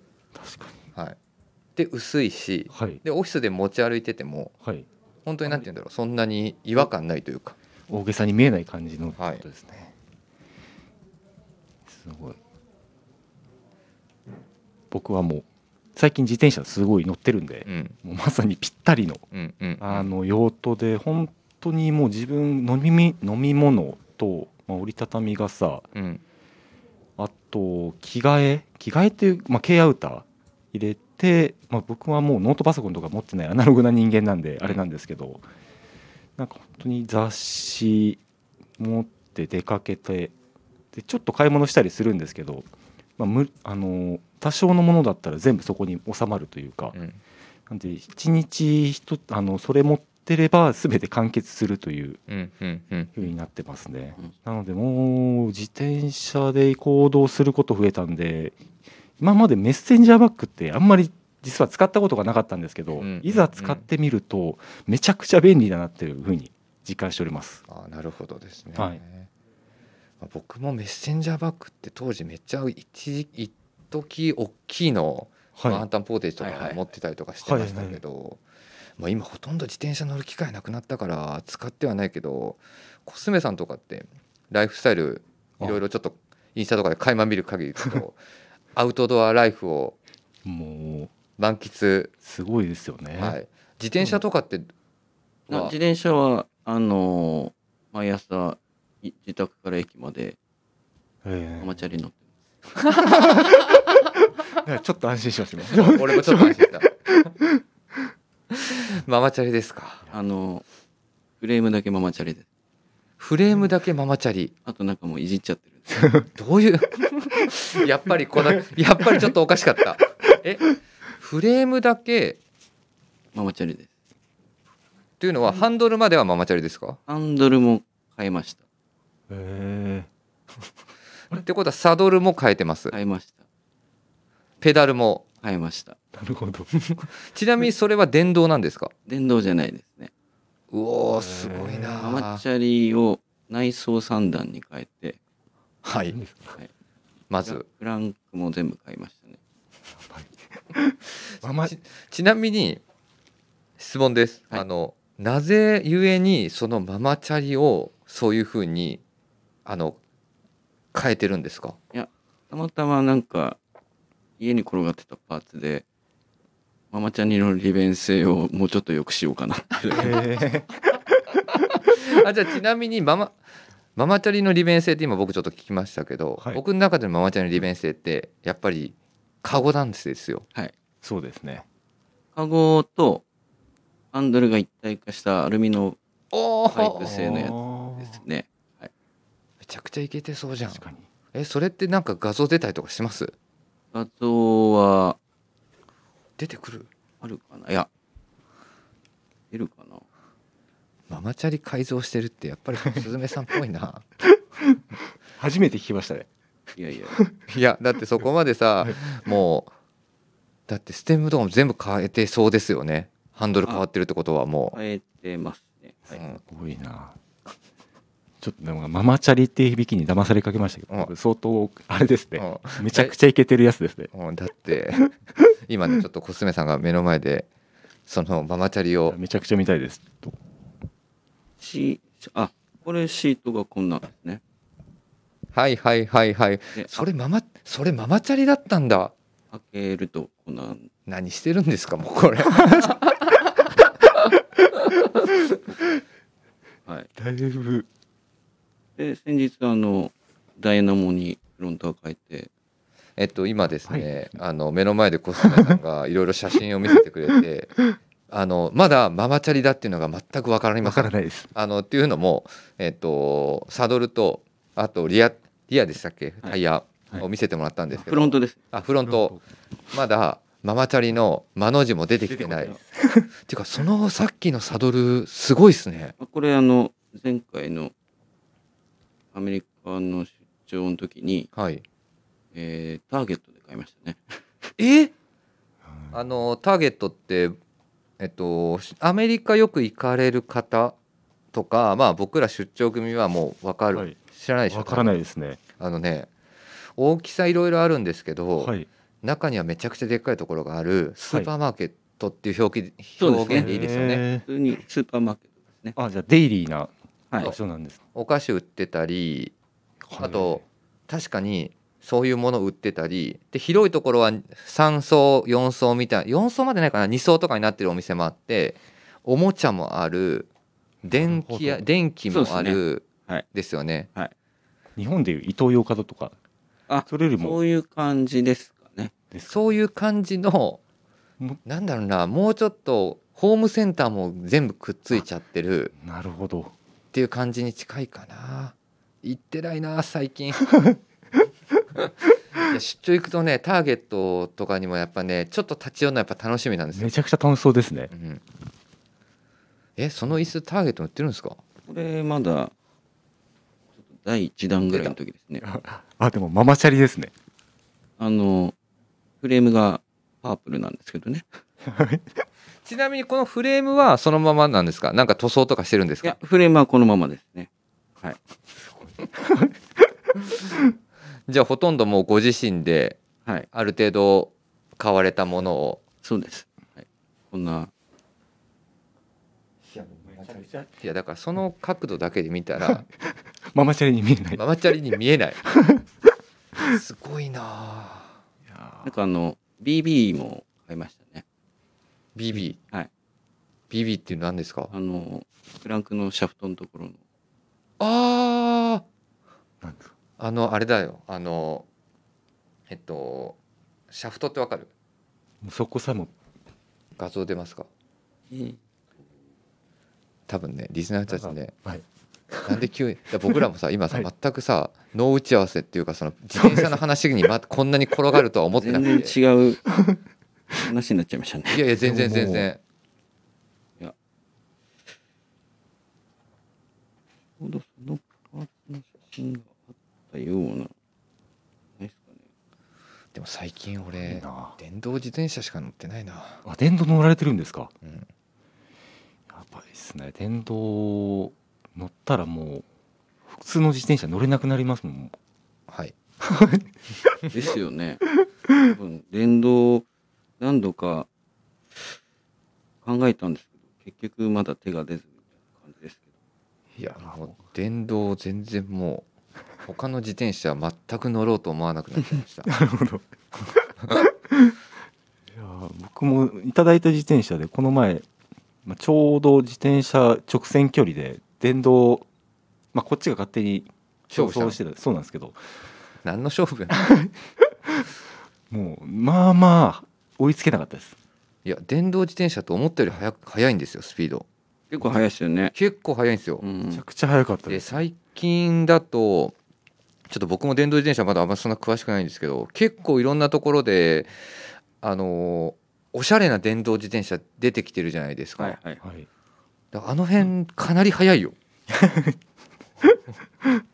確かにはい、で薄いしはいでオフィスで持ち歩いててもはい本当になんて言うんだろうそんなに違和感ないというか大げさに見えない感じのこはいとですね、すごい僕はもう最近自転車すごい乗ってるんでう、んもうまさにぴったりのうんうんあの用途で本当にもう自分飲みみ飲み物と、まあ、折りたたみ傘うんあと着替え着替えっていう、まあ、軽アウター入れて、まあ、僕はもうノートパソコンとか持ってないアナログな人間なんであれなんですけど、なんか本当に雑誌持って出かけてでちょっと買い物したりするんですけど、まあ、むあの多少のものだったら全部そこに収まるというか、うんなんで一日一つあのそれ持ってれば全て完結するといううんうんうん風になってますね、うんなのでもう自転車で行動すること増えたんで今までメッセンジャーバッグってあんまり実は使ったことがなかったんですけど、うんいざ使ってみるとめちゃくちゃ便利だなっていうふうに実感しておりますあーなるほどですね、はいまあ僕もメッセンジャーバッグって当時めっちゃ一時一時大きいのはい、ワンタンポーテージとはいはいかはい持ってたりとかしてましたけどまあ今ほとんど自転車乗る機会なくなったから使ってはないけどコスメさんとかってライフスタイルいろいろちょっとインスタとかで垣間見る限りだ とアウトドアライフをもう満喫すごいですよね、はい、自転車とかって、なは自転車は、あのー毎朝い自宅から駅までえアえマチャリ乗ってだからちょっと安心しましたね 俺もちょっと安心したママチャリですかあのーフレームだけママチャリです。フレームだけママチャリあとなんかもういじっちゃってる。どういう やっぱりこだやっぱりちょっとおかしかったえフレームだけママチャリです。というのはハンドルまではママチャリですかハンドルも変えました。 えってことはサドルも変えてます、変えました。ペダルも変えました。えなるほどちなみにそれは電動なんですか電動じゃないですね。うおーすごいなママチャリを内装三段に変えて、はいまずフランクも全部買いましたね。ママちちなみに質問です、はいあのなぜゆえにそのママチャリをそういうふうにあの変えてるんですか たまたまなんか家に転がってたパーツでママチャニの利便性をもうちょっと良くしようかなってえあじゃあちなみにママママチャリの利便性って今僕ちょっと聞きましたけど、はい僕の中でのママチャリの利便性ってやっぱりカゴなんですよ。そうですねカゴとハンドルが一体化したアルミのおーパイプ製のやでやすねめちゃくちゃいけてそうじゃん確。かにえそれってなんか画像出たりとかします画像は出てくるあるかないや出るかなママチャリ改造してるってやっぱりスズメさんっぽいな。初めて聞きましたねいやいやいやだってそこまでさもうだってステムとかも全部変えてそうですよねハンドル変わってるってことはも変えてますね、う。はいうんすごいなちょっとなんかママチャリっていう響きに騙されかけましたけどうん僕相当あれですねうめちゃくちゃイケてるやつですねんうんだって 今ねちょっとコスメさんが目の前でそのママチャリをめちゃくちゃ見たいですとシーあこれシートがこんなんですねはいはいはいはいでそれママそれママチャリだったんだあ開けるとこんなん何してるんですかもうこ れはいだいぶで先日あのダイナモにフロントを変えてえっと今ですね、あの目の前でコスメさんが いろいろ写真を見せてくれてあのまだママチャリだっていうのが全くわかりまわせかんらないですあのっていうのも、えっと、サドルとあとリアリアでしたっけはいタイヤはいを見せてもらったんですけフど、ロントですあフロントまだママチャリの「マ」の字も出てきてない出てこっていうかそのさっきのサドルすごいっすねあこれあの前回のアメリカの出張の時に、はいえーターゲットで買いましたねえあのターゲットってえっとアメリカよく行かれる方とかまあ僕ら出張組はもう分かる、はい知らないでしょわからないですねあのね大きさいろいろあるんですけど、はい中にはめちゃくちゃでっかいところがあるスーパーマーケットっていう表記、そうです表ね現でいいですよね。へー普通にスーパーマーケットですねあじゃあデイリーなはい場所なんですお菓子売ってたりあと確かにそういうもの売ってたりで広いところは3層4層みたいな4層までないかな2層とかになってるお店もあっておもちゃもある電気なるやほど電気もあるすねはいですよね。日本でいうイトーヨーカドーとかあそれよりそもういう感じですかねそういう感じのもなんだろうなもうちょっとホームセンターも全部くっついちゃってる。なるほどっていう感じに近いかな行ってないな最 近いや出張行くとねターゲットとかにもやっぱねちょっと立ち寄るのはやっぱ楽しみなんですよめ、ちゃくちゃ楽しそうですねうん、えその椅子ターゲットに売ってるんですかこれまだちょっと第1弾ぐらいの時ですねあでもママチャリですねあのフレームがパープルなんですけどねちなみにこのフレームはそのままなんですかなんか塗装とかしてるんですいやかフレームはこのままですねはいじゃあほとんどもうご自身ではいある程度買われたものをそうです、はい、こんないやだからその角度だけで見たらママチャリに見えないママチャリに見えない すごいなあなんかあの BB も買いましたね BB はい BB っていうのは何ですかあのクランクのシャフトのところのああなんですかあのあれだよあのえっとシャフトってわかるもうそこさえも画像出ますか多分ねリスナーたちねはいなんで急にいや僕らもさ今さ、はい全くさ脳打ち合わせっていうかその自転車の話に、ま、こんなに転がるとは思ってな全く然て違う話になっちゃいましたねいやいや全然でも全然ちょうどそのパーツの写真があったようなないですかねでも最近いい俺な電動自転車しか乗ってないな、あ電動乗られてるんですかうん、やばいですね電動乗ったらもう普通の自転車乗れなくなりますもんはいですよね。多分電動何度か考えたんですけど結局まだ手が出ずみたいな感じですけどいやもう電動全然もう他の自転車は全く乗ろうと思わなくなっちゃいま したなるほどいやー僕もいただいた自転車でこの前、まあ、ちょうど自転車直線距離で電動、まあ、こっちが勝手に勝負したのしてたそうなんですけど何の勝負やもうまあまあ追いつけなかったですいや電動自転車と思ったより速く速いんですよスピード結構速いですよね。結構速いんですよ、うんめちゃくちゃ速かったでです、最近だとちょっと僕も電動自転車まだあんまそんな詳しくないんですけど結構いろんなところであのおしゃれな電動自転車出てきてるじゃないですか,、はいはい。はい、あの辺かなり速いよ